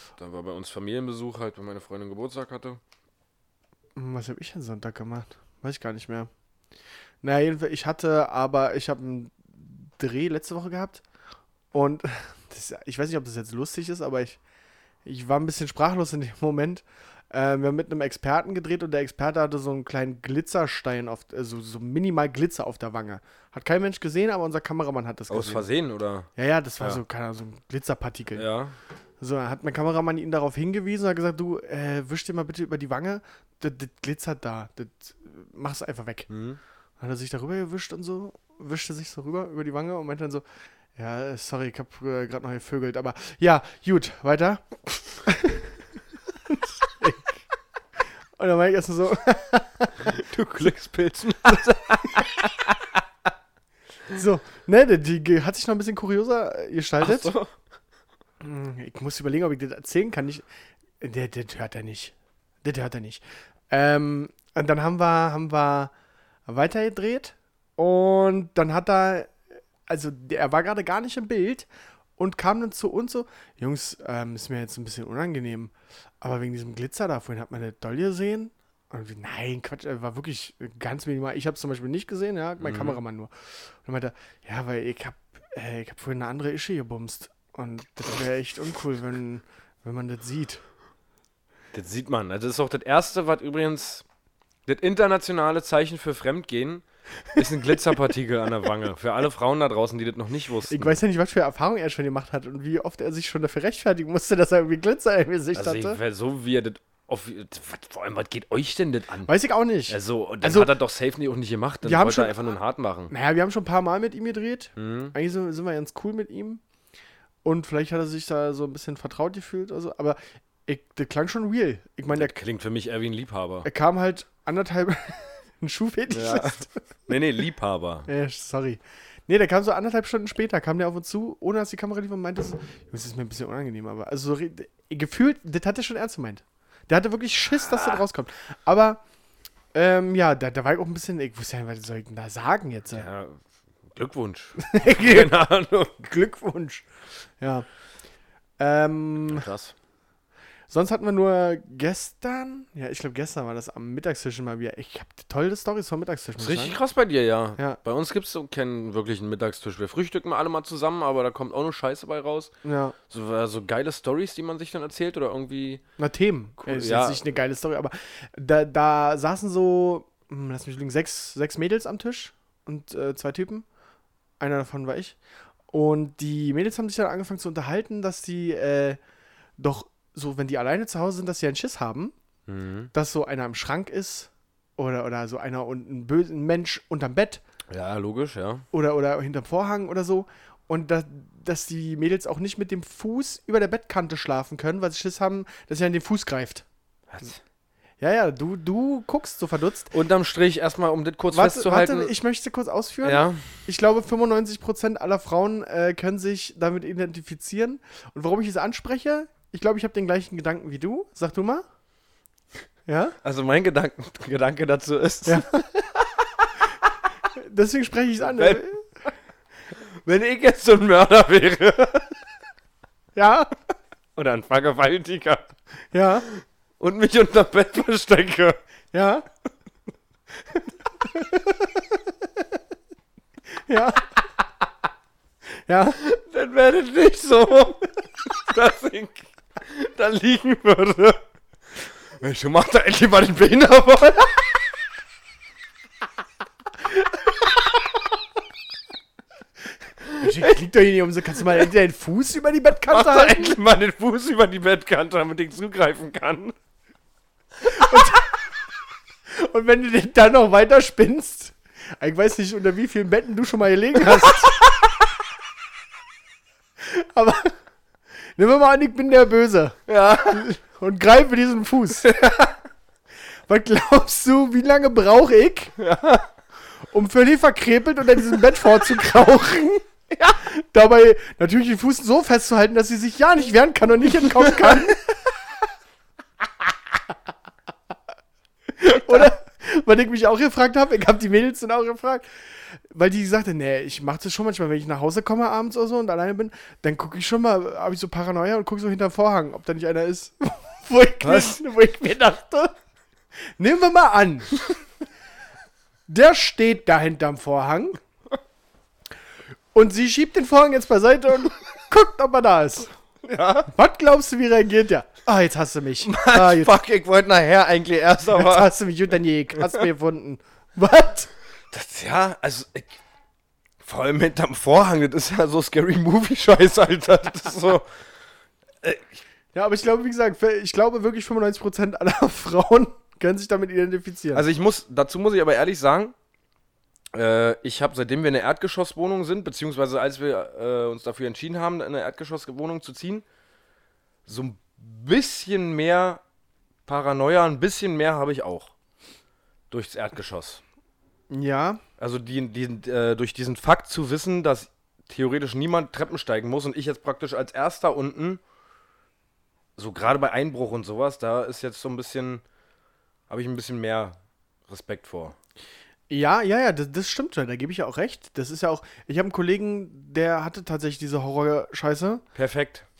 dann war bei uns Familienbesuch halt, wenn meine Freundin Geburtstag hatte. Hm, Was habe ich denn Sonntag gemacht? Weiß ich gar nicht mehr. Na, jedenfalls, ich hatte aber, ich habe einen Dreh letzte Woche gehabt und das, ich weiß nicht, ob das jetzt lustig ist, aber ich, ich war ein bisschen sprachlos in dem Moment. Äh, wir haben mit einem Experten gedreht und der Experte hatte so einen kleinen Glitzerstein, auf, also so minimal Glitzer auf der Wange. Hat kein Mensch gesehen, aber unser Kameramann hat das gesehen. Aus Versehen, oder? Ja, ja, das war Ja. so, keine Ahnung, so ein Glitzerpartikel. Ja. So, dann hat mein Kameramann ihn darauf hingewiesen und hat gesagt, du, äh, wisch dir mal bitte über die Wange, das, das glitzert da, das äh, mach's einfach weg. Hm. Dann hat er sich darüber gewischt und so, wischte sich so rüber über die Wange und meinte dann so, ja, äh, sorry, ich hab äh, gerade noch gevögelt, aber ja, gut, weiter. und dann war ich erst mal so, Du Glückspilzen. so, ne, die, die ge- hat sich noch ein bisschen kurioser äh, gestaltet. So. Hm, Ich muss überlegen, ob ich das erzählen kann. Ich, der, der hört er nicht. Das hört er nicht. Ähm, und dann haben wir, haben wir weitergedreht und dann hat er, also der- er war gerade gar nicht im Bild und kam dann zu uns so, Jungs, ähm, ist mir jetzt ein bisschen unangenehm, aber wegen diesem Glitzer da vorhin hat man das doll gesehen. Und wir, nein, Quatsch, er war wirklich ganz minimal. Ich habe es zum Beispiel nicht gesehen, ja, mein Kameramann nur. Und dann meinte er, ja, weil ich habe äh, ich hab vorhin eine andere Ische gebumst. Und das wäre echt uncool, wenn, wenn man das sieht. Das sieht man. Also Das ist auch das Erste, was übrigens das internationale Zeichen für Fremdgehen ist ein Glitzerpartikel an der Wange. Für alle Frauen da draußen, die das noch nicht wussten. Ich weiß ja nicht, was für Erfahrungen er schon gemacht hat und wie oft er sich schon dafür rechtfertigen musste, dass er irgendwie Glitzer im Gesicht also ich, hatte. weil so wie er das auf, was- vor allem, was geht euch denn das an? Weiß ich auch nicht. Also, und dann Also- hat er doch safe nicht- auch nicht gemacht. Dann Wir haben wollte schon- er einfach nur einen hart machen. naja, wir haben schon ein paar Mal mit ihm gedreht. Mhm. Eigentlich sind, sind wir ganz cool mit ihm. Und vielleicht hat er sich da so ein bisschen vertraut gefühlt oder so. Aber ich, das klang schon real. Ich meine, der, Klingt für mich eher wie ein Liebhaber. er kam halt anderthalb. ein Schuhfetischist. nee, nee, Liebhaber. Äh, sorry. Nee, der kam so anderthalb Stunden später, kam der auf uns zu, ohne dass die Kamera lief und meinte, so, Jungs, das ist mir ein bisschen unangenehm, aber also so, re- gefühlt, das hat er schon ernst gemeint. Der hatte wirklich Schiss, dass das rauskommt. Aber, ähm, ja, da, da war ich auch ein bisschen, ich wusste ja nicht, was soll ich denn da sagen jetzt? Ja. Ja, Glückwunsch. Keine Ahnung. Glückwunsch. Ja. Ähm, Krass. sonst hatten wir nur gestern, ja, ich glaube gestern war das am Mittagstisch mal wieder. Ich habe tolle Stories vom Mittagstisch. muss Ist ich richtig sagen. krass bei dir, ja. Ja. Bei uns gibt es so keinen wirklichen Mittagstisch. Wir frühstücken alle mal zusammen, aber da kommt auch nur Scheiße bei raus. Ja. So, äh, so geile Stories, die man sich dann erzählt oder irgendwie. Na, Themen. Cool, Cool, ist ja. jetzt nicht eine geile Story, aber da, da saßen so, hm, lass mich liegen, sechs, sechs Mädels am Tisch und äh, zwei Typen. Einer davon war ich. Und die Mädels haben sich dann angefangen zu unterhalten, dass die äh, doch so, wenn die alleine zu Hause sind, dass sie einen Schiss haben, dass so einer im Schrank ist oder, oder so einer und ein, böse, ein Mensch unterm Bett Ja, logisch, ja. oder, oder hinterm Vorhang oder so. Und da, dass die Mädels auch nicht mit dem Fuß über der Bettkante schlafen können, weil sie Schiss haben, dass sie an den Fuß greift. Ja, ja, du, du guckst so verdutzt. Unterm Strich erstmal, um das kurz Warte, festzuhalten. warte, ich möchte kurz ausführen. ja, Ich glaube, 95% aller Frauen äh, können sich damit identifizieren. Und warum ich es anspreche, ich glaube, ich habe den gleichen Gedanken wie du. Sag du mal. Ja? also mein Gedanken, Gedanke dazu ist, Ja. Deswegen spreche ich es an. Wenn- wenn ich jetzt so ein Mörder wäre Ja? oder ein Vergewaltiger Ja? und mich unter Bett verstecke, Ja? ja? Ja? dann wäre das nicht so, dass ich da liegen würde. Mensch, du machst da endlich mal den Behinderten. Ich liegt doch hier nicht um so. Kannst du mal entweder den Fuß über die Mach Bettkante da halten? endlich mal den Fuß über die Bettkante, damit ich zugreifen kann. Und wenn du den dann noch weiter spinnst, ich weiß nicht, unter wie vielen Betten du schon mal gelegen hast. Aber nehmen wir mal an, ich bin der Böse Ja. und greife diesen Fuß. Was glaubst du, wie lange brauche ich, um völlig verkrepelt unter diesem Bett vorzukrauchen? Dabei natürlich den Fuß so festzuhalten, dass sie sich ja nicht wehren kann und nicht entkommen kann. Oder? Weil ich mich auch gefragt habe, ich habe die Mädels dann auch gefragt, weil die sagte, nee, ich mache das schon manchmal, wenn ich nach Hause komme abends oder so und alleine bin, dann gucke ich schon mal, habe ich so Paranoia und gucke so hinter den Vorhang, ob da nicht einer ist. wo, ich Was? Nicht, wo ich mir dachte, nehmen wir mal an, der steht da hinterm Vorhang und sie schiebt den Vorhang jetzt beiseite und guckt, ob er da ist. Ja. Was glaubst du, wie reagiert der? Ah, jetzt hast du mich. Ah, jetzt Fuck, ich wollte nachher eigentlich erst, Jetzt aber. hast du mich unter den Jäg, hast mir gefunden. Was? Das, ja, also. Ich, vor allem hinterm Vorhang, das ist ja so Scary Movie-Scheiß, Alter. Das ist so. Ja, aber ich glaube, wie gesagt, ich glaube wirklich 95% aller Frauen können sich damit identifizieren. Also ich muss, dazu muss ich aber ehrlich sagen, äh, ich habe, seitdem wir in der Erdgeschosswohnung sind, beziehungsweise als wir äh, uns dafür entschieden haben, in eine Erdgeschosswohnung zu ziehen, so ein bisschen mehr Paranoia, ein bisschen mehr habe ich auch. Durchs Erdgeschoss. ja, Also die, die, äh, durch diesen Fakt zu wissen, dass theoretisch niemand Treppen steigen muss und ich jetzt praktisch als erster unten, so gerade bei Einbruch und sowas, da ist jetzt so ein bisschen, habe ich ein bisschen mehr Respekt vor. ja, ja, ja, das, das stimmt schon, da gebe ich ja auch recht. Das ist ja auch, ich habe einen Kollegen, der hatte tatsächlich diese Horror-Scheiße. Perfekt.